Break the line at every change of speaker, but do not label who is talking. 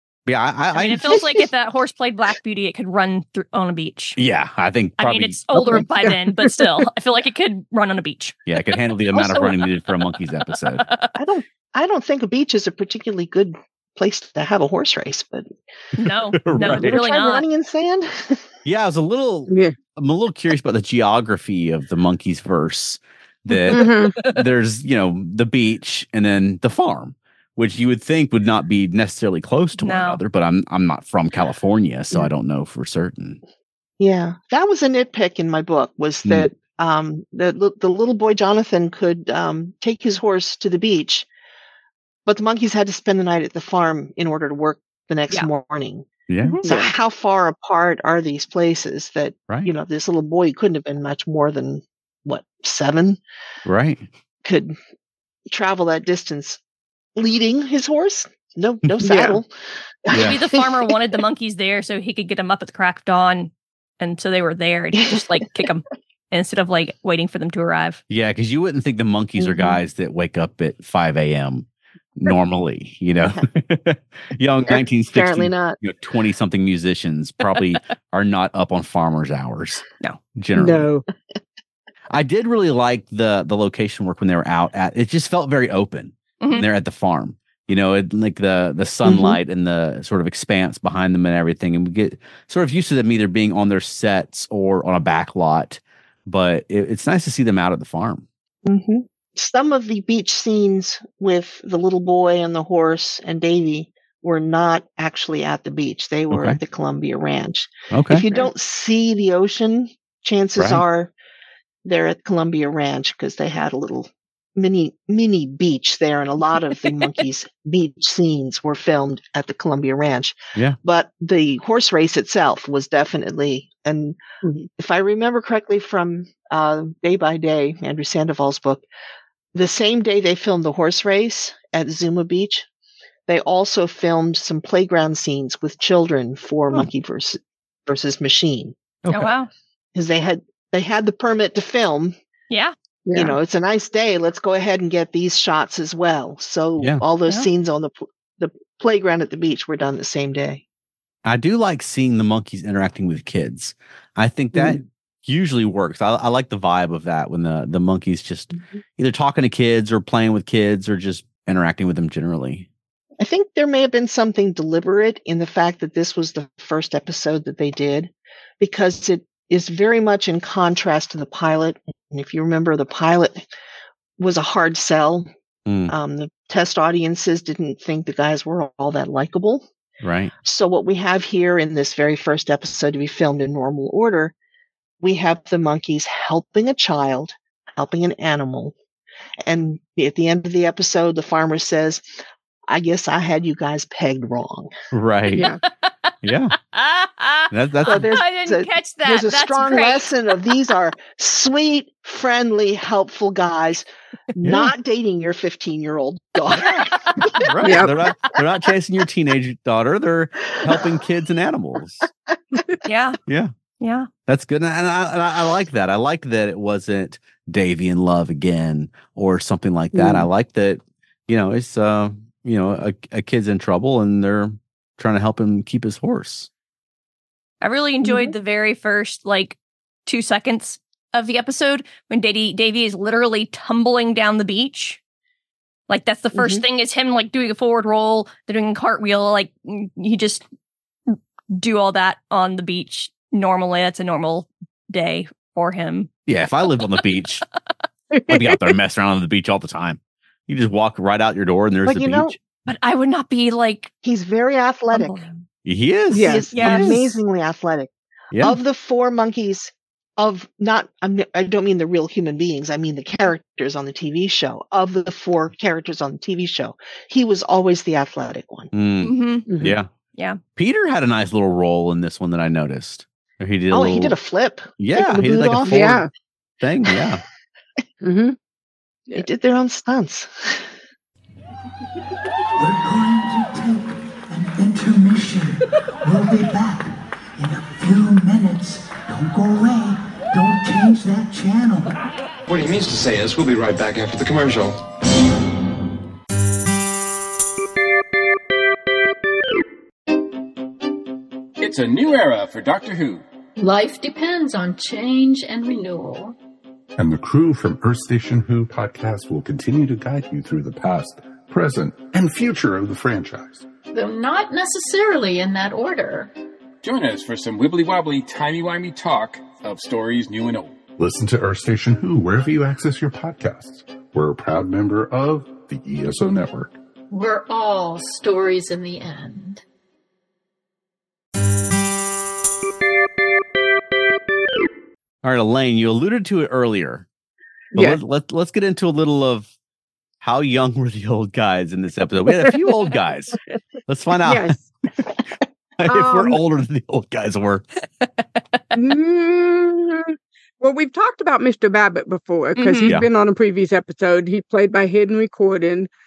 yeah, I, I,
I mean,
I-
it feels like if that horse played Black Beauty, it could run through on a beach.
yeah, I think
I
probably,
mean, it's older
Okay.
by then, but still, I feel like it could run on a beach.
yeah, it could handle the amount of
Also-
running needed for a monkey's episode.
I don't, I don't think a beach is a particularly good place to have a horse race. But
No, no,
Right.
You ever
really
tried
not.
running in sand.
Yeah, I was a little,
yeah.
I'm a little curious about the geography of the monkey's verse. That
Mhm.
there's you know the beach and then the farm which you would think would not be necessarily close to one
No.
another but i'm i'm not from california so i
Yeah.
don't know for certain
Yeah, that was a nitpick in my book was
Hmm.
that um the li- the little boy Jonathan could um take his horse to the beach, but the monkeys had to spend the night at the farm in order to work the next
Yeah.
morning.
yeah
So
Yeah.
how far apart are these places that
right
you know this little boy couldn't have been much more than what seven
right
could travel that distance leading his horse? No, no
Yeah.
saddle.
Yeah.
Maybe the farmer wanted the monkeys there so he could get them up at the crack of dawn, and so they were there, and he just like kick them instead of like waiting for them to arrive.
yeah because you wouldn't think the monkeys are
Mhm.
guys that wake up at 5 a.m normally you know young
Apparently
1960
not.
you know 20 something musicians probably are not up on farmers hours
No.
generally I did really like the the location work when they were out at. It just felt very open.
Mhm.
when They're at the farm, you know, it, like the the sunlight and the sort of expanse behind them and everything. And we get sort of used to them either being on their sets or on a back lot, but it, it's nice to see them out at the farm.
Mm-hmm. Some of the beach scenes with the little boy and the horse and Davy were not actually at the beach. They were
Okay.
at the Columbia Ranch.
Okay,
If you don't see the ocean, chances
Right.
are they're at Columbia Ranch because they had a little mini mini beach there and a lot of the monkeys beach scenes were filmed at the Columbia Ranch.
Yeah.
But the horse race itself was definitely and
Mm-hmm.
if I remember correctly from uh, Day by Day, Andrew Sandoval's book, the same day they filmed the horse race at Zuma Beach, they also filmed some playground scenes with children for Monkey versus, versus Machine
okay.
Oh wow.
because they had they had the permit to film.
Yeah.
Yeah.
You know, it's a nice day. Let's go ahead and get these shots as well. So
Yeah.
all those
Yeah.
scenes on the pl- the playground at the beach were done the same day.
I do like seeing the monkeys interacting with kids. I think that usually works. I, I like the vibe of that when the the monkeys just either talking to kids or playing with kids or just interacting with them generally.
I think there may have been something deliberate in the fact that this was the first episode that they did because it is very much in contrast to the pilot. And if you remember, the pilot was a hard sell.
Mm,
Um, the test audiences didn't think the guys were all that likable.
right.
So what we have here in this very first episode to be filmed in normal order, we have the monkeys helping a child, helping an animal. And at the end of the episode, the farmer says, I guess I had you guys pegged wrong.
Right.
Yeah.
yeah.
Ah, ah.
That, that's
So there's
I didn't
a-
catch that.
There's a
That's
strong
great.
lesson of these are sweet, friendly, helpful guys, not dating your 15 year old daughter.
right.
Yep.
They're not they're not chasing your teenage daughter. They're helping kids and animals.
Yeah.
Yeah.
Yeah.
That's good. And I, and I, and I like that. I like that it wasn't Davy in love again or something like that.
Mm.
I like that, you know, it's, uh, you know, a, a kid's in trouble and they're trying to help him keep his horse.
I really enjoyed the very first like two seconds of the episode when Davy Davy is literally tumbling down the beach. Like that's the 1st thing is him like doing a forward roll, doing a cartwheel. Like mm, you just do all that on the beach normally. That's a normal day for him.
Yeah. If I lived on the beach, I'd be out there messing around on the beach all the time. You just walk right out your door and there's
But
the
you
beach.
know-
But I would not be like
He's very athletic.
tumbling.
he is.
He
Yeah.
is
Yes.
amazingly athletic.
Yeah.
Of the four monkeys, of not, I'm- I don't mean the real human beings, I mean the characters on the TV show. Of the four characters on the TV show, he was always the athletic one.
Mm,
Mhm.
yeah.
Yeah.
Peter had a nice little role in this one that I noticed. He did a
oh,
little,
he did a flip.
yeah,
the
he did
boot
like a
off.
forward
Yeah.
thing. Yeah.
hmm
They did their own stunts.
We're going to take an intermission. We'll be back in a few minutes. Don't go away. Don't change that channel.
What he means to say is, we'll be right back after the commercial.
It's a new era for Doctor Who.
Life depends on change and renewal.
and the crew from Earth Station Who podcast will continue to guide you through the past, present, and future of the franchise.
Though not necessarily in that order.
Join us for some wibbly wobbly, timey wimey talk of stories new and old.
Listen to Earth Station Who wherever you access your podcasts. We're a proud member of the ESO Network.
We're all stories in the end.
All right, Elaine, you alluded to it earlier. But
Yeah.
let, let, let's get into a little of how young were the old guys in this episode. We had a few old guys. Let's find out
Yes.
if we're
Um,
older than the old guys were.
Mm. Well, we've talked about Mr. Babbitt before because
Mhm.
he's
Yeah.
been on a previous episode. He played by Hidden Recording,